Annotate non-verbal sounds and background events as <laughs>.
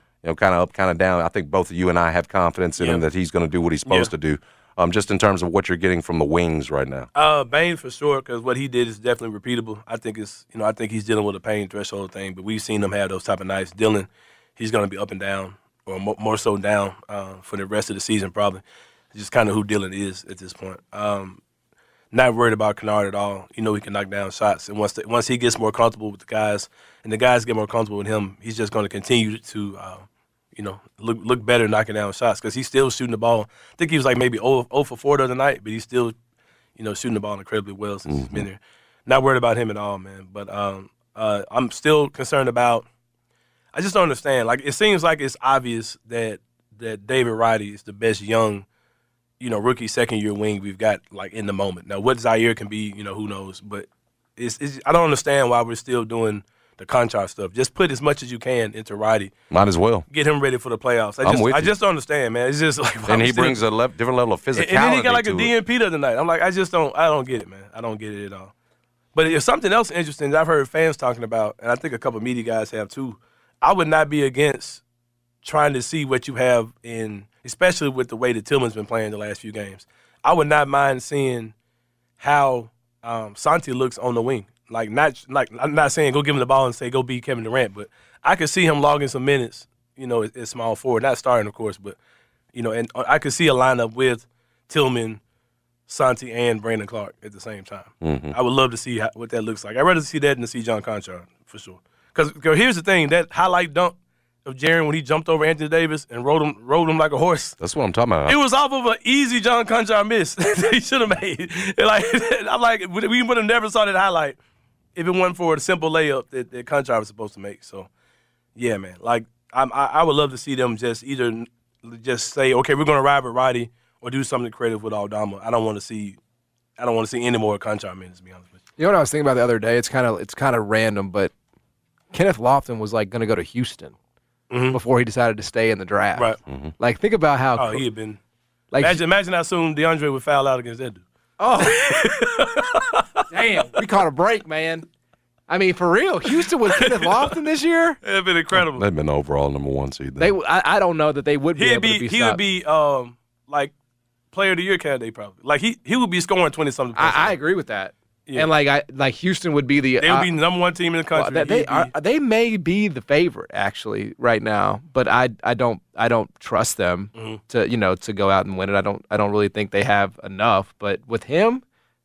you know kind of up, kind of down. I think both of you and I have confidence in him that he's going to do what he's supposed to do. Um, just in terms of what you're getting from the wings right now. Uh, Bane for sure, because what he did is definitely repeatable. I think it's, you know, I think he's dealing with a pain threshold thing, but we've seen him have those type of nights. Dylan, he's going to be up and down, or mo- more so down uh, for the rest of the season probably. It's just kind of who Dylan is at this point. Um, not worried about Kennard at all. You know he can knock down shots, and once the, once he gets more comfortable with the guys, and the guys get more comfortable with him, he's just going to continue to, uh, you know, look look better knocking down shots because he's still shooting the ball. I think he was like maybe 0, 0 for four the other night, but he's still you know, shooting the ball incredibly well since he's been Mm-hmm. there. Not worried about him at all, man. But um, uh, I'm still concerned about. I just don't understand. Like it seems like it's obvious that that David Roddy is the best young, you know, rookie second year wing we've got like in the moment. Now what Zaire can be, you know, who knows? But it's, it's I don't understand why we're still doing the contract stuff. Just put as much as you can into Roddy. Might as well. Get him ready for the playoffs. I I'm just with I you. just don't understand, man. It's just <laughs> like why And we he still- brings a le- different level of physicality. and then he got like a to it. DNP the other night. I'm like, I just don't, I don't get it, man. I don't get it at all. But if something else interesting that I've heard fans talking about, and I think a couple media guys have too, I would not be against trying to see what you have in, especially with the way that Tillman's been playing the last few games. I would not mind seeing how um, Santi looks on the wing. Like not like I'm not saying go give him the ball and say go beat Kevin Durant, but I could see him logging some minutes, you know, as, as small forward, not starting of course, but you know, and uh, I could see a lineup with Tillman, Santi, and Brandon Clark at the same time. I would love to see how, what that looks like. I'd rather see that than to see John Conchar for sure. Because here's the thing: that highlight dunk of Jaron when he jumped over Anthony Davis and rode him rode him like a horse. That's what I'm talking about. It was off of an easy John Conchar miss <laughs> that he should have made. <laughs> And like I'm like we- we would have never saw that highlight if it wasn't for the simple layup that, that Conchar was supposed to make. So yeah, man. Like I'm, I I would love to see them just either just say okay we're gonna ride with Roddy or do something creative with Aldama. I don't want to see I don't want to see any more Conchar minutes. To be honest with you. You know what I was thinking about the other day? It's kind of it's kind of random, but Kenneth Lofton was like going to go to Houston before he decided to stay in the draft. Mm-hmm. Right. Like think about how Oh, he had been. like Imagine, imagine how soon DeAndre would foul out against that dude. oh. <laughs> damn we caught a break, man. I mean, for real, Houston with Kenneth Lofton this year. It'd been incredible. They've been overall number one seed. They, Then. w- I, I don't know that they would be He'd able be, to be he stopped. would be um like player of the year candidate probably. Like he he would be scoring twenty something. I, I agree with that. And like I like Houston would be the they would I- be number one team in the well, country. they, they He'd be- are they may be the favorite actually right now, but I I don't I don't trust them Mm-hmm. to you know to go out and win it. I don't I don't really think they have enough. But with him,